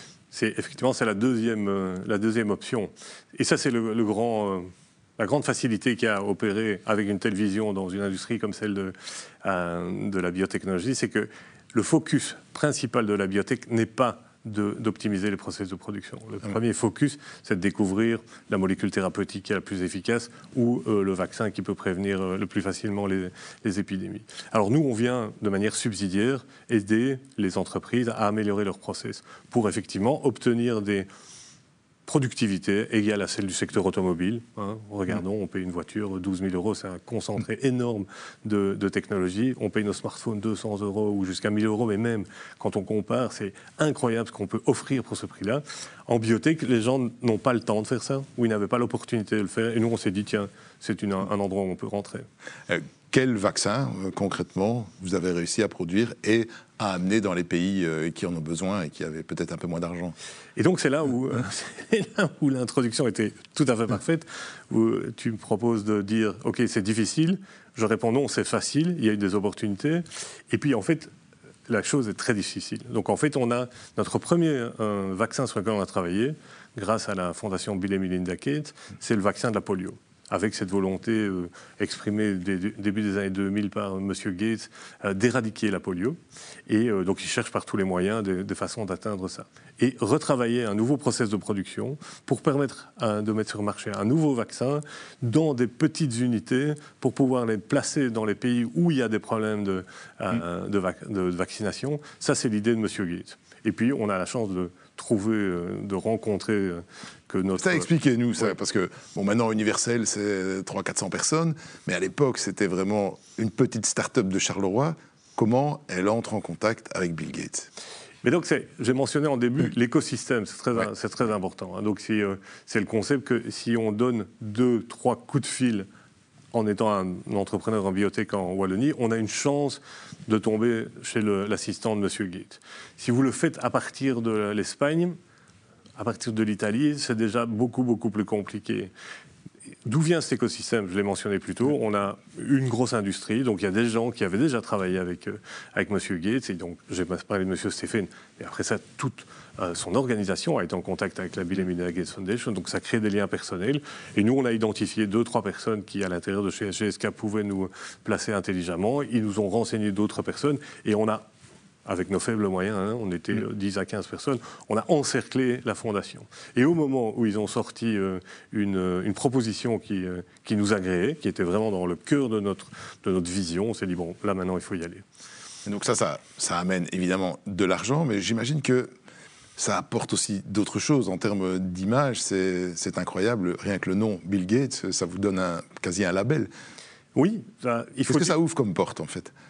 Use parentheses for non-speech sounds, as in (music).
C'est effectivement c'est la deuxième euh, la deuxième option. Et ça c'est le, grand euh, la grande facilité qu'il y a à opérer avec une telle vision dans une industrie comme celle de, de la biotechnologie, c'est que le focus principal de la biotech n'est pas d'optimiser les processus de production. Le premier focus, c'est de découvrir la molécule thérapeutique qui est la plus efficace ou euh, le vaccin qui peut prévenir euh, le plus facilement les, les, épidémies. Alors nous, on vient de manière subsidiaire aider les entreprises à améliorer leurs process pour effectivement obtenir des productivité égale à celle du secteur automobile. Hein. Regardons, on paye une voiture 12 000 euros, c'est un concentré énorme de, technologie. On paye nos smartphones 200 euros ou jusqu'à 1000 euros, mais même quand on compare, c'est incroyable ce qu'on peut offrir pour ce prix-là. En biotech, les gens n'ont pas le temps de faire ça, ou ils n'avaient pas l'opportunité de le faire. Et nous, on s'est dit, tiens, c'est un endroit où on peut rentrer. Euh, quel vaccin, euh, concrètement, vous avez réussi à produire et à amener dans les pays euh, qui en ont besoin et qui avaient peut-être un peu moins d'argent? Et donc, c'est là où, (laughs) où l'introduction était tout à fait parfaite, où tu me proposes de dire, OK, c'est difficile. Je réponds non, c'est facile, il y a eu des opportunités. Et puis, en fait, la chose est très difficile. Donc, en fait, on a notre premier vaccin sur lequel on a travaillé, grâce à la fondation Bill et Melinda Gates, c'est le vaccin de la polio avec cette volonté euh, exprimée dès, début des années 2000 par M. Gates euh, d'éradiquer la polio. Et euh, donc il cherche par tous les moyens des façons d'atteindre ça. Et retravailler un nouveau process de production pour permettre de mettre sur le marché un nouveau vaccin dans des petites unités pour pouvoir les placer dans les pays où il y a des problèmes de, mm. de vaccination. Ça, c'est l'idée de M. Gates. Et puis, on a la chance de trouver, de rencontrer ça, expliquez-nous ça, parce que bon, maintenant Universel, c'est 300-400 personnes, mais à l'époque, c'était vraiment une petite start-up de Charleroi. Comment elle entre en contact avec Bill Gates? Mais donc, j'ai mentionné en début l'écosystème, c'est très, très important. Hein. Donc, euh, c'est le concept que si on donne deux, trois coups de fil en étant un entrepreneur en biotech en Wallonie, on a une chance de tomber chez l'assistant de M. Gates. Si vous le faites à partir de l'Espagne, à partir de l'Italie, c'est déjà beaucoup, beaucoup plus compliqué. D'où vient cet écosystème? Je l'ai mentionné plus tôt. On a une grosse industrie, donc il y a des gens qui avaient déjà travaillé avec, euh, avec M. Gates, et donc j'ai parlé de M. Stéphane, mais après ça, toute son organisation a été en contact avec la Bill et Melinda Gates Foundation, donc ça crée des liens personnels. Et nous, on a identifié deux, trois personnes qui, à l'intérieur de chez SGSK, pouvaient nous placer intelligemment. Ils nous ont renseigné d'autres personnes, et on a avec nos faibles moyens, hein, on était 10 mm. à 15 personnes, on a encerclé la fondation. Et au moment où ils ont sorti euh, une, proposition qui, euh, qui nous agréait, qui était vraiment dans le cœur de notre, de notre vision, on s'est dit, bon, là maintenant, il faut y aller. donc ça, ça, ça amène évidemment de l'argent, mais j'imagine que ça apporte aussi d'autres choses en termes d'image. C'est incroyable, rien que le nom Bill Gates, ça vous donne un, quasi un label. Oui, il faut. Qu'est-ce que ça ouvre comme porte en fait